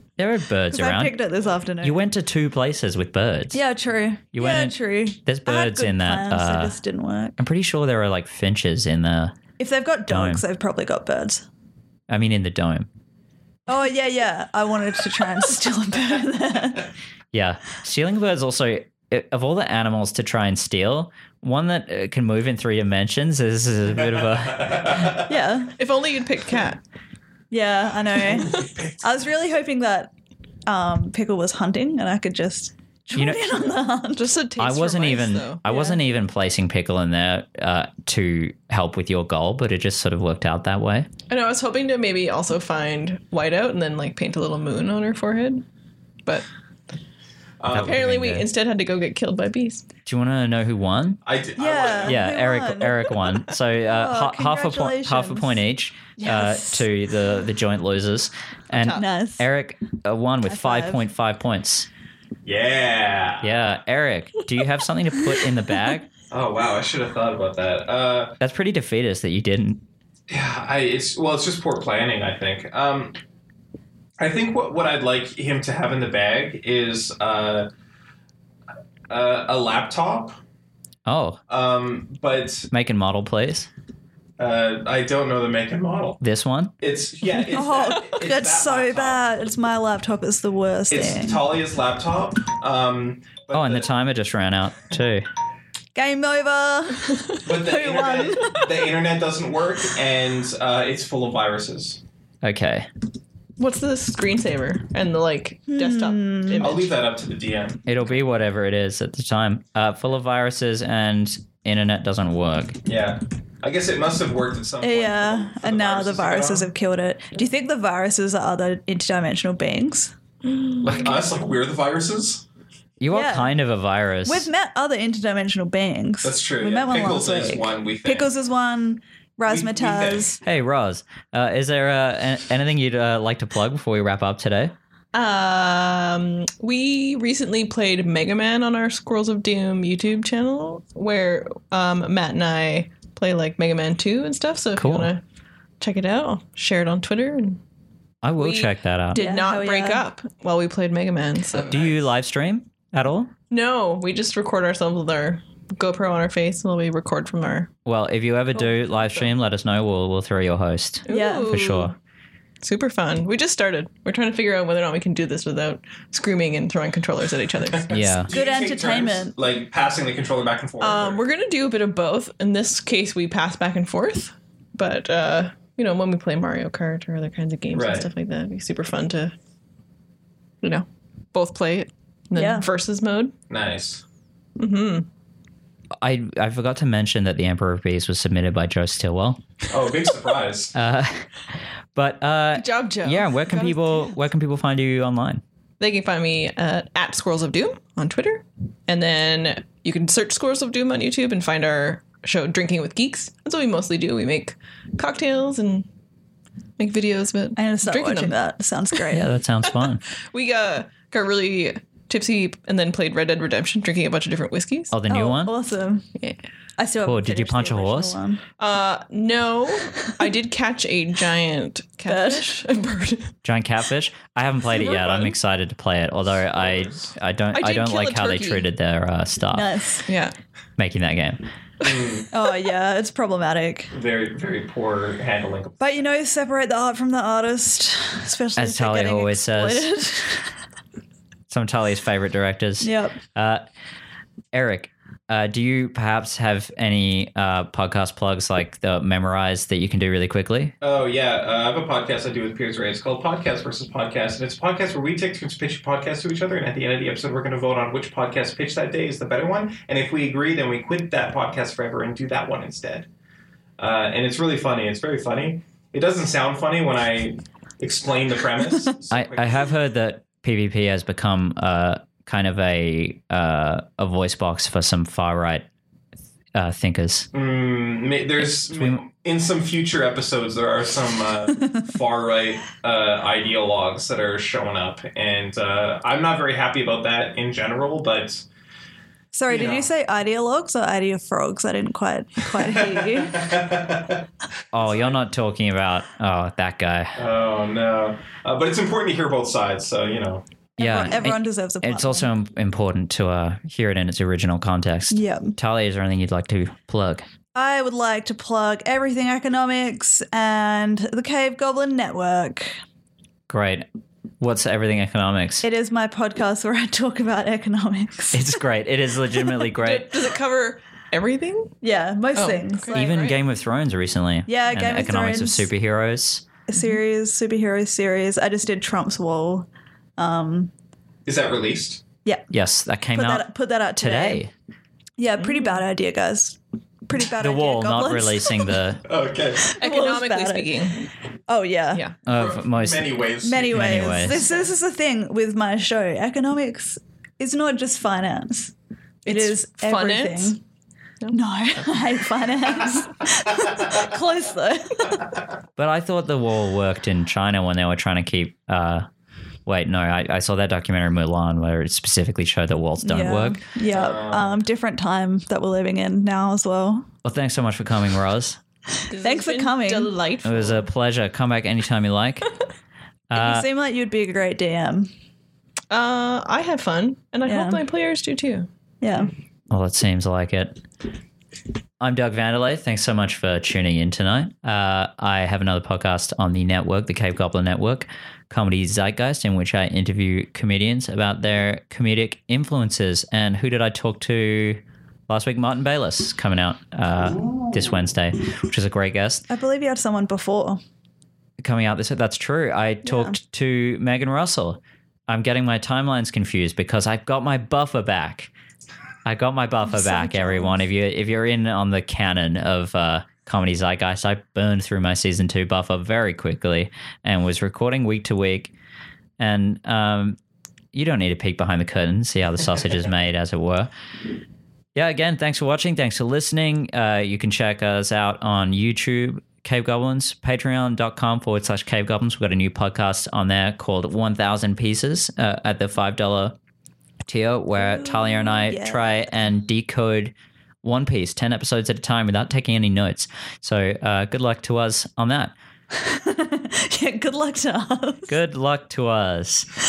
there are birds 'Cause I around. picked it this afternoon. you went to two places with birds. yeah, true. You yeah, went in- true. there's I had birds good in that, Plans, uh, it just didn't work. I'm pretty sure there are like finches in the. If they've got dogs, they've probably got birds. I mean, in the dome. Oh yeah, yeah. I wanted to try and steal a bird. There. Yeah, stealing birds also i- of all the animals to try and steal, one that uh, can move in three dimensions is a bit of a yeah, If only you'd picked cat. yeah. I know. I was really hoping that um, pickle was hunting and I could just join You know- in on the hunt. Just a taste. I for wasn't mice, even though. I wasn't even placing pickle in there uh, to help with your goal, but it just sort of worked out that way. I know. I was hoping to maybe also find whiteout and then like paint a little moon on her forehead. But Um, apparently, we good. instead had to go get killed by bees. Do you want to know who won? I did. I Yeah. won. Yeah, who Eric won? Eric won. So uh, Oh, ha- half a point half a congratulations. point each Yes. uh, to the the joint losers, and top. Nice. Eric uh, won with High five. five point five points. yeah. Yeah, Eric, do you have something to put in the bag? Oh wow, I should have thought about that. Uh, That's pretty defeatist that you didn't. I it's well, it's just poor planning, I think. Um, I think what what I'd like him to have in the bag is uh, uh, a laptop. Oh, Um, but make and model, please. uh, I don't know the make and model. This one. It's yeah. It's Oh, that- it's that's that so laptop. bad. It's my laptop. It's the worst thing. It's Talia's laptop. Um, but Oh, and the timer just ran out too. Game over. but the Who won? internet, the internet doesn't work, and uh, it's full of viruses. Okay, What's the screensaver and the like desktop Hmm. image? I'll leave that up to the DM. it'll be whatever it is at the time. Uh, full of viruses and internet doesn't work. Yeah, I guess it must have worked at some point. yeah, for the- for and now the to go viruses on. have killed it. Do you think the viruses are other interdimensional beings? Like us, like we're the viruses. You are Yeah. kind of a virus. We've met other interdimensional beings. That's true. We yeah. met one Pickles last is week. one we think. Pickles is one. we Razzmatazz. hey, Roz, uh, is there uh, an- anything you'd uh, like to plug before we wrap up today? Um, we recently played Mega Man on our Squirrels of Doom YouTube channel, where um, Matt and I play like Mega Man Two and stuff. So if Cool. you want to check it out, I'll share it on Twitter. And I will We check that out. did Yeah, hell not break yeah. up while we played Mega Man. So Do you live stream at all? no, we just record ourselves with our GoPro on our face, and while we record from our Well, if you ever do Oh. live stream, let us know. We'll we'll throw your host Yeah. for sure. Super fun. We just started. We're trying to figure out whether or not we can do this without screaming and throwing controllers at each other. Yeah. Do Good you take turns, entertainment. like passing the controller back and forth. Um, or- we're gonna do a bit of both. In this case, we pass back and forth, but uh, you know, when we play Mario Kart or other kinds of games Right. and stuff like that, it'd be super fun to, you know, both play it And then Yeah. versus mode. Nice. I I forgot to mention that the Emperor of Bees was submitted by Joe Stilwell. Oh, big surprise. But uh, Good job, Joe. yeah, where can Got us people where can people find you online? They can find me at, at Squirrels of Doom on Twitter. And then you can search Squirrels of Doom on YouTube and find our show Drinking with Geeks. That's what we mostly do. We make cocktails and make videos, but I'm gonna start drinking watching them. that. Sounds great. Yeah, that sounds fun. We uh, got really tipsy and then played Red Dead Redemption, drinking a bunch of different whiskeys. Oh, the new Oh, one. Awesome. Yeah. I still. Cool. haven't Did you finished punch the a original horse? one. Uh, no, I did catch a giant catfish. A bird. Giant Catfish. I haven't played it yet. I'm excited to play it. Although I I don't I I, did don't kill like a how they turkey. treated their uh, staff Nice. Yeah. making that game. Oh yeah, it's problematic. very, very poor handling. But you know, separate the art from the artist, especially As if they're Talia getting always says. exploited. Some of Tali's favorite directors. yep. Eric, uh, do you perhaps have any uh, podcast plugs like the memorize that you can do really quickly? Oh yeah, uh, I have a podcast I do with Piers Ray. It's called Podcast versus Podcast, and it's a podcast where we take turns pitching podcasts to each other. And at the end of the episode, we're going to vote on which podcast pitch that day is the better one. And if we agree, then we quit that podcast forever and do that one instead. Uh, and it's really funny. It's very funny. It doesn't sound funny when I explain the premise. so I, quickly. I have heard that PvP has become uh, kind of a uh, a voice box for some far right uh, thinkers. Mm, ma- there's in some future episodes there are some uh, far right uh, ideologues that are showing up, and uh, I'm not very happy about that in general. But Sorry, you did know. you say ideologues or ideofrogs? I didn't quite quite hear you. Oh, you're not talking about oh that guy. oh no! Uh, but it's important to hear both sides, so you know. Yeah, everyone, everyone it- deserves a. Platform. It's also im- important to uh, hear it in its original context. Yeah. Talia, is there anything you'd like to plug? I would like to plug everything economics and the Cave Goblin Network. Great. What's everything economics? It is my podcast where I talk about economics. it's great. It is legitimately great. Does it cover everything? yeah, most Oh, things. okay. Like Even right? Game of Thrones recently. Yeah, and Game of economics Thrones. of superheroes. series, superhero series. I just did Trump's Wall. Is that released? Yeah. Yes, that came Put out that put that out today. today. Yeah, pretty Mm. bad idea, guys. Pretty bad The idea. wall, not goblins. releasing the Okay. Economically about it? speaking. Oh yeah. Yeah. of most. Many ways. Many ways. Many ways. This this is the thing with my show. Economics is not just finance. it's It's finance? everything. No, I hate finance. Close though. But I thought the wall worked in China when they were trying to keep. Uh, wait, no, I, I saw that documentary Mulan where it specifically showed that walls don't yeah. work. Yeah. Um, different time that we're living in now as well. Well, thanks so much for coming, Roz. Thanks for coming. It Delightful. was a pleasure. Come back anytime you like. you Uh, seem like you'd be a great DM. Uh, I had fun, and I Yeah. hope my players do too. Yeah. Well, it seems like it. I'm Doug Vanderlei. Thanks so much for tuning in tonight. Uh, I have another podcast on the network, the Cave Goblin Network, Comedy Zeitgeist, in which I interview comedians about their comedic influences. And who did I talk to last week? Martin Bayless coming out uh, this Wednesday, which is a great guest. I believe you had someone before. Coming out this that's true. I talked to Megan Russell. I'm getting my timelines confused because I've got my buffer back. I got my buffer back, everyone. If you if you're in on the canon of uh, comedy zeitgeist, I burned through my season two buffer very quickly and was recording week to week. And um, you don't need to peek behind the curtain, see how the sausage is made, as it were. Yeah, again, thanks for watching. Thanks for listening. Uh, you can check us out on YouTube, Cave Goblins, patreon.com forward slash Cave Goblins. We've got a new podcast on there called 1000 Pieces uh, at the $5 tier where Talia and I yeah. try and decode One Piece 10 episodes at a time without taking any notes. So uh, good luck to us on that. yeah, good luck to us. Good luck to us.